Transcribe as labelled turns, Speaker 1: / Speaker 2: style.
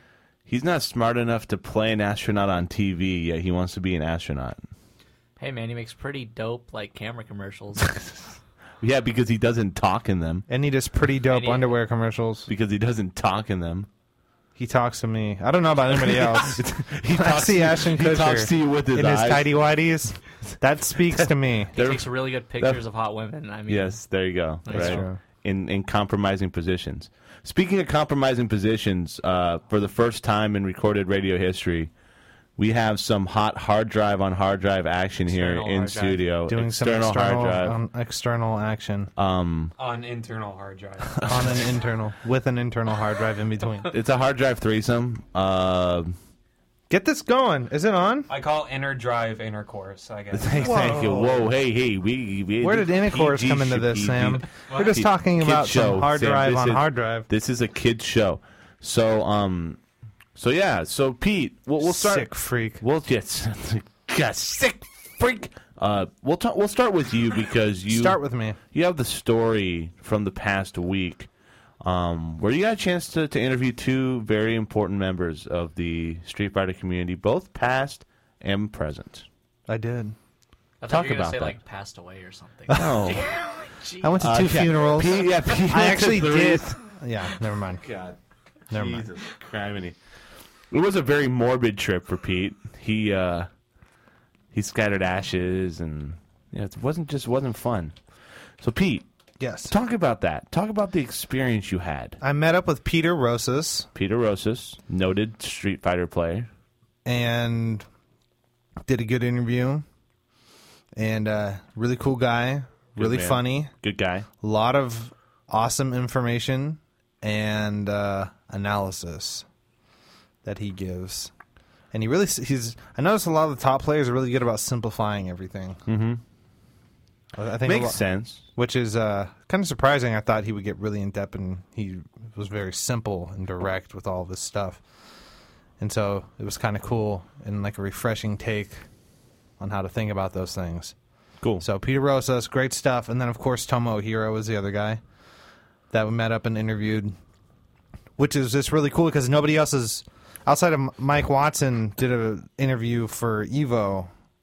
Speaker 1: He's not smart enough to play an astronaut on TV, yet he wants to be an astronaut.
Speaker 2: hey man, he makes pretty dope like camera commercials.
Speaker 1: Yeah, because he doesn't talk in them.
Speaker 3: And he does pretty dope
Speaker 2: Any-
Speaker 3: underwear commercials.
Speaker 1: Because he doesn't talk in them.
Speaker 3: He talks to me. I don't know about anybody else.
Speaker 1: He
Speaker 3: I
Speaker 1: talks,
Speaker 3: see
Speaker 1: to,
Speaker 3: Ashton
Speaker 1: he
Speaker 3: Kutcher
Speaker 1: talks to you with his
Speaker 3: in his
Speaker 1: eyes.
Speaker 3: tidy whities. That speaks to me.
Speaker 2: he takes really good pictures of hot women. I mean,
Speaker 1: Yes, there you go. right.
Speaker 3: true.
Speaker 1: In in compromising positions. Speaking of compromising positions, uh, for the first time in recorded radio history, we have some hot hard drive on hard drive action
Speaker 2: External
Speaker 1: here in
Speaker 2: hard drive.
Speaker 1: studio.
Speaker 3: Doing
Speaker 1: external,
Speaker 3: some external
Speaker 1: hard drive. Um,
Speaker 3: um, external action
Speaker 4: On internal hard drive.
Speaker 3: on an internal with an internal hard drive in between.
Speaker 1: it's a hard drive threesome. Uh,
Speaker 3: Get this going. Is it on?
Speaker 4: I call inner drive inner course, I guess.
Speaker 1: thank, thank you. Whoa, hey, hey, we. we
Speaker 3: Where did intercourse
Speaker 1: PG
Speaker 3: come into
Speaker 1: should
Speaker 3: this,
Speaker 1: be-
Speaker 3: Sam?
Speaker 1: be-
Speaker 3: We're just
Speaker 1: Kid-
Speaker 3: talking
Speaker 1: kid
Speaker 3: about
Speaker 1: show,
Speaker 3: some hard
Speaker 1: Sam.
Speaker 3: drive
Speaker 1: This
Speaker 3: on
Speaker 1: is-
Speaker 3: hard drive.
Speaker 1: This is a kid show. So um, so yeah. So Pete, we'll, we'll start.
Speaker 3: Sick freak.
Speaker 1: We'll yes, God, sick freak. Uh, we'll talk. We'll start with you because you
Speaker 3: Start with me.
Speaker 1: You have the story from the past week, um, where you got a chance to, to interview two very important members of the Street Fighter community, both past and present.
Speaker 3: I did.
Speaker 2: I thought
Speaker 1: Talk
Speaker 2: you were gonna
Speaker 1: about
Speaker 2: say
Speaker 1: that.
Speaker 2: like passed away or something.
Speaker 1: Oh,
Speaker 3: I went to two funerals.
Speaker 1: Uh, yeah, Pete-
Speaker 3: I actually
Speaker 1: Three.
Speaker 3: did. Yeah, never mind.
Speaker 1: God,
Speaker 3: Never mind.
Speaker 1: Jesus, criminy. It was a very morbid trip for Pete. He uh, he scattered ashes, and yeah, it wasn't just wasn't fun. So Pete,
Speaker 3: Yes.
Speaker 1: talk about that. Talk about the experience you had.
Speaker 3: I met up with Peter Rosas,
Speaker 1: Peter Rosas, noted Street Fighter player.
Speaker 3: and did a good interview and uh really cool guy really
Speaker 1: man.
Speaker 3: funny
Speaker 1: Good guy.
Speaker 3: a lot of awesome information and uh analysis that he gives and he really s- he's i noticed a lot of the top players are really good about simplifying everything mm-hmm i I think a
Speaker 1: Makes
Speaker 3: lot-
Speaker 1: sense.
Speaker 3: which is uh kind of surprising i thought he would get really in depth and he was very simple and direct with all of his stuff and so it was kind of cool and like a refreshing take on how to think about those things
Speaker 1: Cool.
Speaker 3: so Peter Rosas, great stuff, and then of course Tomo Hiro was the other guy that we met up and interviewed, which is just really cool because nobody else is outside of M- Mike Watson did an interview for Evo